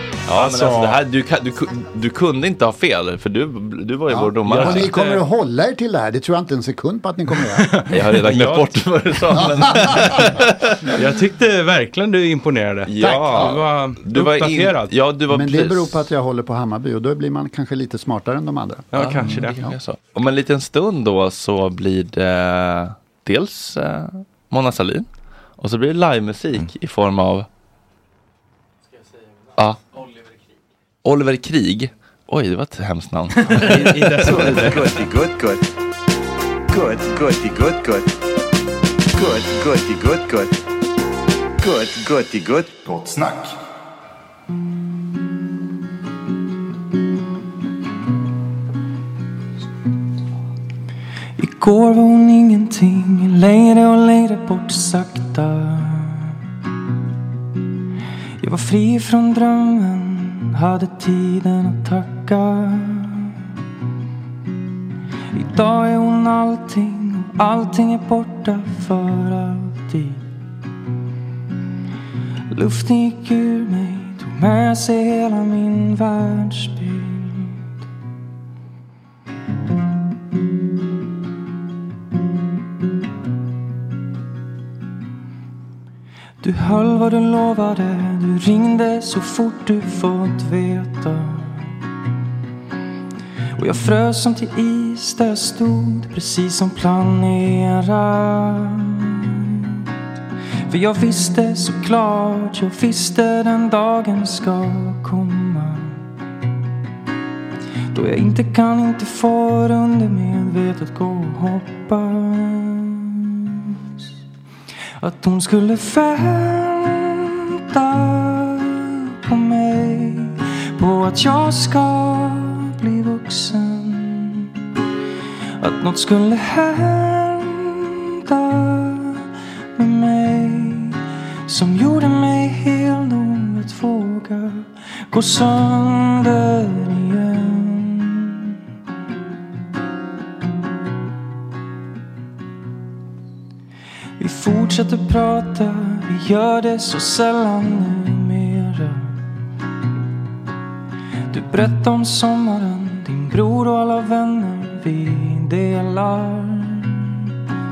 Ja, men alltså, det här, du, kan- du, ku- du kunde inte ha fel, för du, du var ju vår domare. Och ni kommer att hålla er till det här. Det tror jag inte en sekund på att ni kommer att göra. Jag har redan glömt bort vad du sa. Men... Jag tyckte verkligen du imponerade. Ja. Du var Du var in- uppdaterad. Ja, du var Men det precis- beror på att jag håller på Hammarby och då blir man kanske lite smartare än de andra. Ehm, Ja, kanske det. Om en liten stund då så blir det dels eh, Mona Sahlin och så blir det livemusik Mm. i form av Ja. Oliver Krig. Oj, det var ett hemskt namn. I dessa tider. Good, good. Good, good, good, good. Good, good, good, good. Good, good, good. Gott snack. Igår var hon ingenting, längre och längre bort sakta. Jag var fri från drömmen, hade tiden att tacka. Idag är hon allting och allting är borta för alltid. Luften gick ur mig, tog med sig hela min världsbild. Du höll vad du lovade, du ringde så fort du fått veta. Och jag frös som till is där jag stod, precis som planerat. För jag visste såklart, jag visste den dagen ska komma. Då jag inte kan, inte får under medvetet gå och hoppas att hon skulle vänta på mig på att jag ska bli vuxen att något skulle hända med mig som gjorde mig hel nog att våga gå sönder igen. Vi fortsätter prata, vi gör det så sällan numera. Du berättade om sommaren, din bror och alla vänner vi delar.